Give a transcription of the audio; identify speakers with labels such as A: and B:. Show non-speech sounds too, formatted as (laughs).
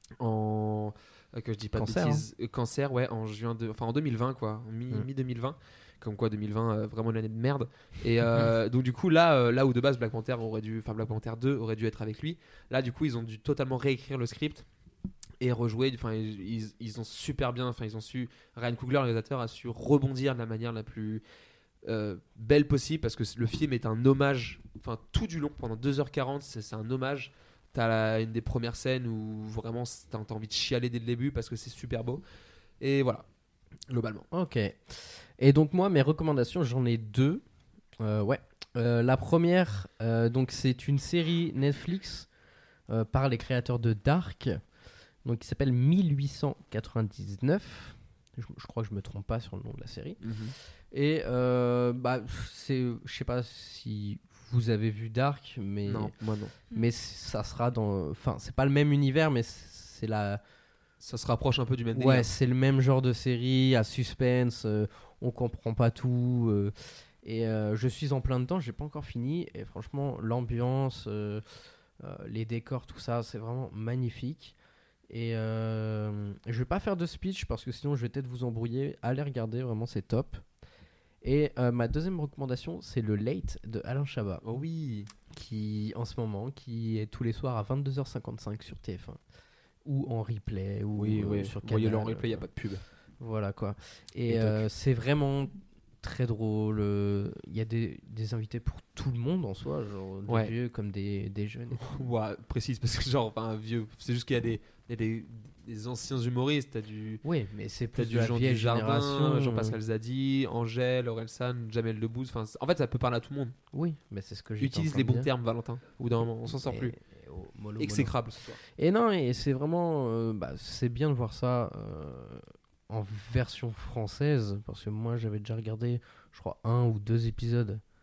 A: en euh, que je dis pas
B: Cancer, hein.
A: de bêtises euh, cancer ouais en juin de enfin en 2020 quoi mi,
B: Mm.
A: mi 2020 comme quoi 2020 euh, vraiment une année de merde
B: (laughs)
A: et euh, donc du coup là euh, là où de base Black Panther aurait dû enfin Black Panther 2 aurait dû être avec lui là du coup ils ont dû totalement réécrire le script et rejouer enfin ils, ils- ils ont super bien enfin ils ont su Ryan Coogler le réalisateur a su rebondir de la manière la plus euh, belle possible parce que c- le film est un hommage, enfin tout du long, pendant 2h40, c'est c'est un hommage. T'as la- une des premières scènes où vraiment c- t'as t'as envie de chialer dès le début parce que c'est super beau. Et voilà, globalement.
B: Ok. Et donc moi, mes recommandations, j'en ai deux. Euh, ouais. Euh, la première, euh, donc c'est une série Netflix euh, par les créateurs de Dark, donc qui s'appelle 1899. Je, je crois que je me trompe pas sur le nom de la série. Et euh, bah c'est, je sais pas si vous avez vu Dark, mais
A: Non, moi non.
B: mais ça sera dans, enfin c'est pas le même univers, mais c'est la
A: Ça se rapproche un peu du même
B: Ouais,
A: délire.
B: c'est le même genre de série, à suspense, euh, on comprend pas tout. euh, et euh, je suis en plein dedans, j'ai pas encore fini. Et franchement, l'ambiance, euh, euh, les décors, tout ça, c'est vraiment magnifique. Et euh, je vais pas faire de speech parce que sinon je vais peut-être vous embrouiller. Allez regarder, vraiment c'est top. Et euh, ma deuxième recommandation, c'est le Late de Alain Chabat,
A: Oh oui.
B: qui en ce moment, qui est tous les soirs à 22h55 sur TF1 ou en replay ou
A: Oui,
B: euh,
A: oui.
B: sur
A: Voyez-le en
B: Canal, euh.
A: replay, y a pas de pub. (laughs)
B: voilà quoi.
A: Et
B: Et
A: toc.
B: euh, c'est vraiment très drôle. euh, Il y a des, des invités pour tout le monde en soi, genre des
A: Ouais.
B: vieux comme des, des
A: (laughs)
B: jeunes.
A: Ouais, précise parce que genre, enfin, un vieux. C'est juste qu'il y a des, il y a des, des anciens humoristes. T'as du,
B: Oui, mais c'est
A: t'as
B: plus
A: du
B: de la
A: Jean
B: vieille
A: Dujardin,
B: génération. euh.
A: Jean-Pascal Zadi, Angèle, Orelsan, Jamel Debbouze. Enfin, c'est- en fait, ça peut parler à tout le monde.
B: Oui, mais c'est ce que j'ai.
A: Utilise les bons termes, Valentin. Au bout d'un moment, on s'en sort plus. Exécrable ce soir.
B: Et non, et c'est vraiment, euh, bah, c'est bien de voir ça euh, en version française parce que moi j'avais déjà regardé, je crois un ou deux épisodes